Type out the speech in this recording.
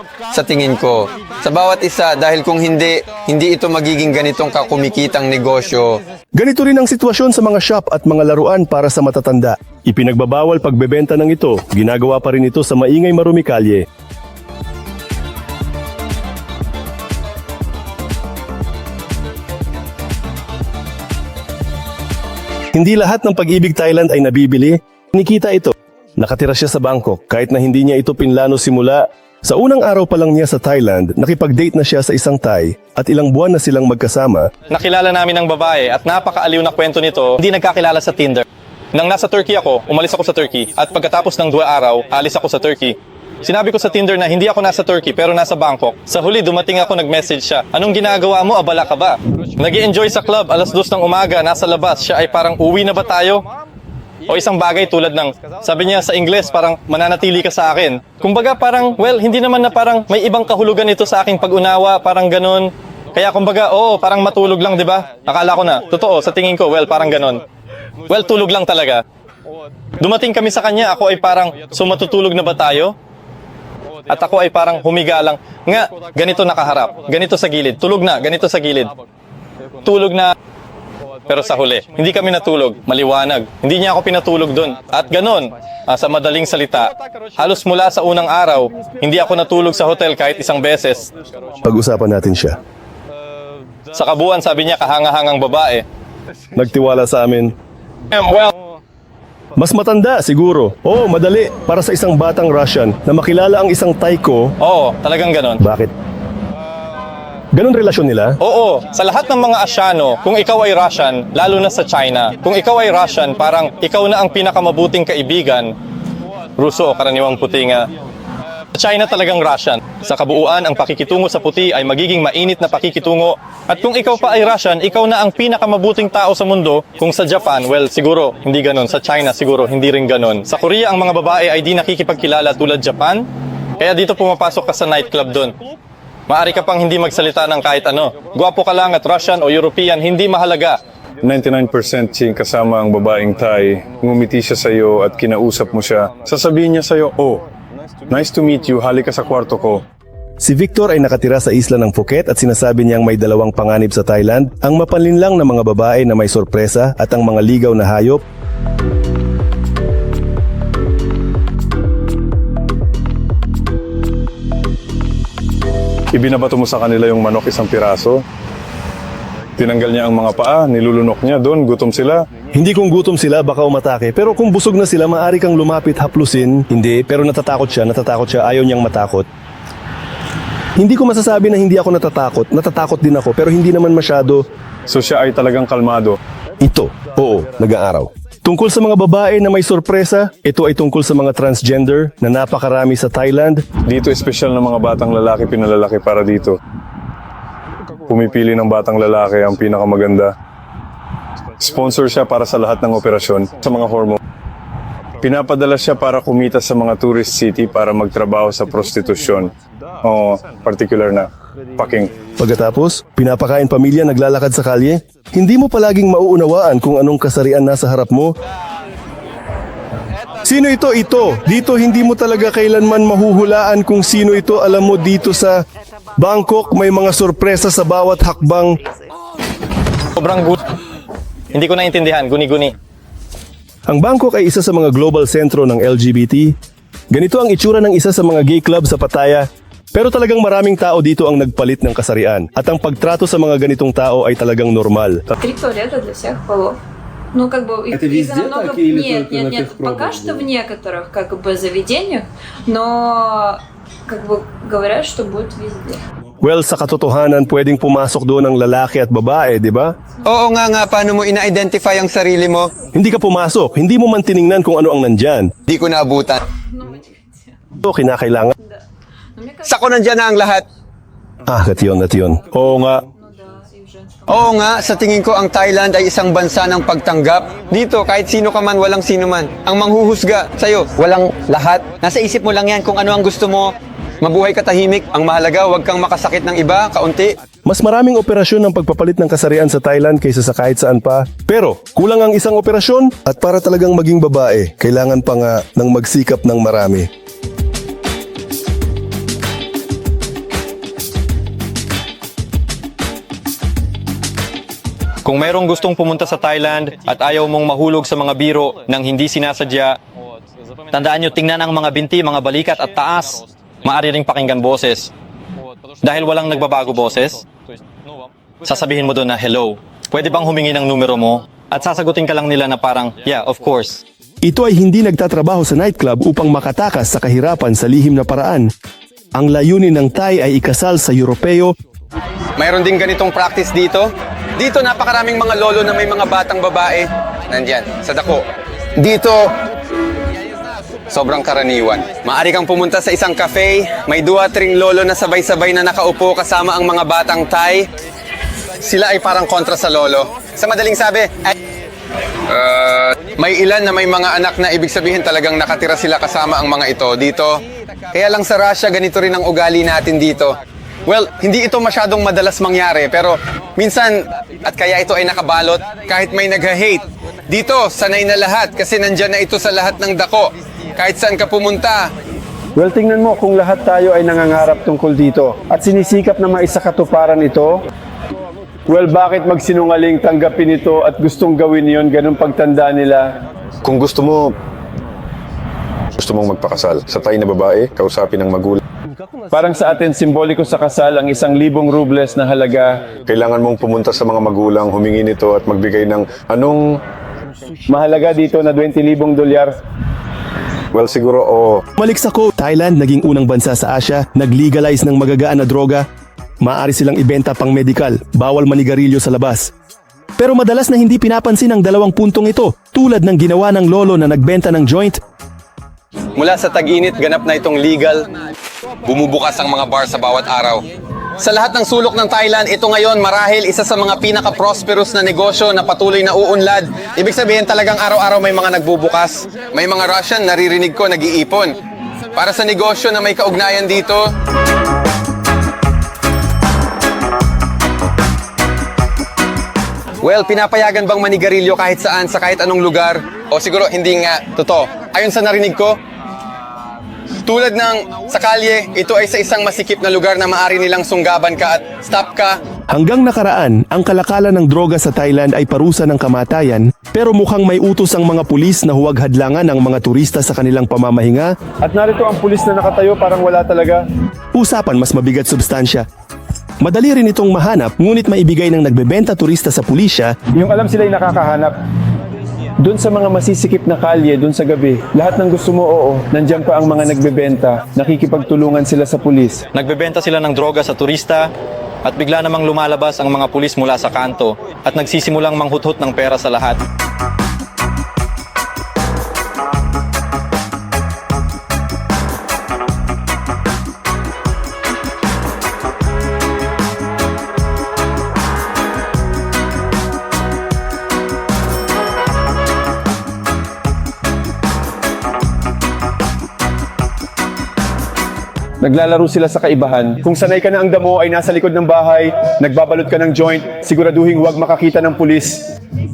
sa tingin ko. Sa bawat isa, dahil kung hindi, hindi ito magiging ganitong kakumikitang negosyo. ganito rin ang sitwasyon sa mga shop at mga laruan para sa matatanda. Ipinagbabawal pagbebenta ng ito, ginagawa pa rin ito sa maingay marumi kalye. Hindi lahat ng pag-ibig Thailand ay nabibili. Nikita ito. Nakatira siya sa Bangkok kahit na hindi niya ito pinlano simula. Sa unang araw pa lang niya sa Thailand, nakipag-date na siya sa isang Thai at ilang buwan na silang magkasama. Nakilala namin ng babae at napakaaliw na kwento nito, hindi nagkakilala sa Tinder. Nang nasa Turkey ako, umalis ako sa Turkey at pagkatapos ng dua araw, alis ako sa Turkey. Sinabi ko sa Tinder na hindi ako nasa Turkey pero nasa Bangkok. Sa huli, dumating ako nag-message siya. Anong ginagawa mo? Abala ka ba? nag enjoy sa club, alas dos ng umaga, nasa labas. Siya ay parang, uwi na ba tayo? O isang bagay tulad ng, sabi niya sa Ingles, parang mananatili ka sa akin. Kumbaga parang, well, hindi naman na parang may ibang kahulugan ito sa aking pag-unawa, parang ganun. Kaya kumbaga, oo, parang matulog lang, di ba? Akala ko na, totoo, sa tingin ko, well, parang ganun. Well, tulog lang talaga. Dumating kami sa kanya, ako ay parang, so matutulog na ba tayo? At ako ay parang humiga lang. Nga, ganito nakaharap, ganito sa gilid, tulog na, ganito sa gilid. Tulog na, pero sa huli, hindi kami natulog, maliwanag. Hindi niya ako pinatulog doon. At ganun, ah, sa madaling salita, halos mula sa unang araw, hindi ako natulog sa hotel kahit isang beses. Pag-usapan natin siya. Sa kabuuan, sabi niya, kahangahangang babae. Nagtiwala sa amin. Um, well, Mas matanda siguro. Oo, madali para sa isang batang Russian na makilala ang isang Taiko. oo, talagang ganun. Bakit? Ganon relasyon nila? Oo, sa lahat ng mga Asyano, kung ikaw ay Russian, lalo na sa China, kung ikaw ay Russian, parang ikaw na ang pinakamabuting kaibigan, Ruso o karaniwang puti nga. China talagang Russian. Sa kabuuan, ang pakikitungo sa puti ay magiging mainit na pakikitungo. At kung ikaw pa ay Russian, ikaw na ang pinakamabuting tao sa mundo. Kung sa Japan, well, siguro hindi ganon. Sa China, siguro hindi rin ganon. Sa Korea, ang mga babae ay di nakikipagkilala tulad Japan. Kaya dito pumapasok ka sa nightclub doon. Maari ka pang hindi magsalita ng kahit ano. Gwapo ka lang at Russian o European, hindi mahalaga. 99% ching kasama ang babaeng Thai, ngumiti siya sa iyo at kinausap mo siya. Sasabihin niya sa iyo, "Oh, nice to meet you. Halika sa kwarto ko." Si Victor ay nakatira sa isla ng Phuket at sinasabi niyang may dalawang panganib sa Thailand, ang mapanlinlang na mga babae na may sorpresa at ang mga ligaw na hayop. Ibinabato mo sa kanila yung manok isang piraso. Tinanggal niya ang mga paa, nilulunok niya doon, gutom sila. Hindi kung gutom sila baka umatake, pero kung busog na sila maaari kang lumapit haplusin. Hindi, pero natatakot siya, natatakot siya, ayaw niyang matakot. Hindi ko masasabi na hindi ako natatakot, natatakot din ako, pero hindi naman masyado. So siya ay talagang kalmado. Ito, oo, nag-aaraw. Tungkol sa mga babae na may sorpresa, ito ay tungkol sa mga transgender na napakarami sa Thailand. Dito espesyal na mga batang lalaki pinalalaki para dito. Pumipili ng batang lalaki ang pinakamaganda. Sponsor siya para sa lahat ng operasyon sa mga hormone. Pinapadala siya para kumita sa mga tourist city para magtrabaho sa prostitusyon. O particular na paking. Pagkatapos, pinapakain pamilya naglalakad sa kalye. Hindi mo palaging mauunawaan kung anong kasarian nasa harap mo. Sino ito? Ito. Dito hindi mo talaga kailanman mahuhulaan kung sino ito. Alam mo dito sa Bangkok may mga sorpresa sa bawat hakbang. Sobrang gut. Hindi ko naintindihan, guni-guni. Ang Bangkok ay isa sa mga global sentro ng LGBT. Ganito ang itsura ng isa sa mga gay club sa Pattaya. Pero talagang maraming tao dito ang nagpalit ng kasarian at ang pagtrato sa mga ganitong tao ay talagang normal. Территория это для всех полов. Ну, как бы это везде намного... так, или нет, нет, нет. Пока что в некоторых как бы заведениях, но как бы говорят, что будет везде. Well, sa katotohanan, pwedeng pumasok doon ang lalaki at babae, di ba? Oo nga nga, paano mo ina-identify ang sarili mo? Hindi ka pumasok, hindi mo man tiningnan kung ano ang nandyan. Di ko naabutan. Ito, kinakailangan. Sa ko nandyan na ang lahat. Ah, gat yun, gat yun. Oo nga, Oo nga, sa tingin ko ang Thailand ay isang bansa ng pagtanggap. Dito, kahit sino ka man, walang sino man. Ang manghuhusga sa'yo, walang lahat. Nasa isip mo lang yan kung ano ang gusto mo. Mabuhay ka tahimik. Ang mahalaga, huwag kang makasakit ng iba, kaunti. Mas maraming operasyon ng pagpapalit ng kasarian sa Thailand kaysa sa kahit saan pa. Pero, kulang ang isang operasyon at para talagang maging babae, kailangan pa nga ng magsikap ng marami. Kung mayroong gustong pumunta sa Thailand at ayaw mong mahulog sa mga biro ng hindi sinasadya, tandaan nyo tingnan ang mga binti, mga balikat at taas. Maari ring pakinggan boses. Dahil walang nagbabago boses, sasabihin mo doon na hello. Pwede bang humingi ng numero mo? At sasagutin ka lang nila na parang, yeah, of course. Ito ay hindi nagtatrabaho sa nightclub upang makatakas sa kahirapan sa lihim na paraan. Ang layunin ng Thai ay ikasal sa Europeo Mayroon din ganitong practice dito. Dito, napakaraming mga lolo na may mga batang babae. Nandyan, sa dako. Dito, sobrang karaniwan. Maari kang pumunta sa isang cafe, may dua tring lolo na sabay-sabay na nakaupo kasama ang mga batang Thai. Sila ay parang kontra sa lolo. Sa madaling sabi, ay Uh, may ilan na may mga anak na ibig sabihin talagang nakatira sila kasama ang mga ito dito. Kaya lang sa Russia, ganito rin ang ugali natin dito. Well, hindi ito masyadong madalas mangyari, pero minsan, at kaya ito ay nakabalot, kahit may nag-hate. Dito, sanay na lahat kasi nandyan na ito sa lahat ng dako. Kahit saan ka pumunta, Well, tingnan mo kung lahat tayo ay nangangarap tungkol dito at sinisikap na maisakatuparan ito. Well, bakit magsinungaling tanggapin ito at gustong gawin yon ganun pagtanda nila? Kung gusto mo, gusto mong magpakasal sa tayo na babae, kausapin ng magulang. Parang sa atin, simboliko sa kasal ang isang libong rubles na halaga. Kailangan mong pumunta sa mga magulang, humingi nito at magbigay ng anong, Mahalaga dito na 20,000 dolyar. well siguro, oo. Malik sa ko, Thailand naging unang bansa sa Asia, nag-legalize ng magagaan na droga. Maaari silang ibenta pang medical, bawal manigarilyo sa labas. Pero madalas na hindi pinapansin ang dalawang puntong ito, tulad ng ginawa ng lolo na nagbenta ng joint Mula sa tag-init, ganap na itong legal. Bumubukas ang mga bar sa bawat araw. Sa lahat ng sulok ng Thailand, ito ngayon marahil isa sa mga pinaka-prosperous na negosyo na patuloy na uunlad. Ibig sabihin talagang araw-araw may mga nagbubukas. May mga Russian naririnig ko nag-iipon. Para sa negosyo na may kaugnayan dito, Well, pinapayagan bang manigarilyo kahit saan, sa kahit anong lugar? O siguro hindi nga, totoo. Ayon sa narinig ko, tulad ng sa kalye, ito ay sa isang masikip na lugar na maari nilang sunggaban ka at stop ka. Hanggang nakaraan, ang kalakalan ng droga sa Thailand ay parusa ng kamatayan, pero mukhang may utos ang mga pulis na huwag hadlangan ang mga turista sa kanilang pamamahinga. At narito ang pulis na nakatayo parang wala talaga. Usapan mas mabigat substansya. Madali rin itong mahanap, ngunit maibigay ng nagbebenta turista sa pulisya Yung alam sila'y nakakahanap. Doon sa mga masisikip na kalye, doon sa gabi, lahat ng gusto mo, oo, nandiyan pa ang mga nagbebenta, nakikipagtulungan sila sa pulis. Nagbebenta sila ng droga sa turista at bigla namang lumalabas ang mga pulis mula sa kanto at nagsisimulang manghuthot ng pera sa lahat. Naglalaro sila sa kaibahan. Kung sanay ka na ang damo ay nasa likod ng bahay, nagbabalot ka ng joint, siguraduhin huwag makakita ng pulis.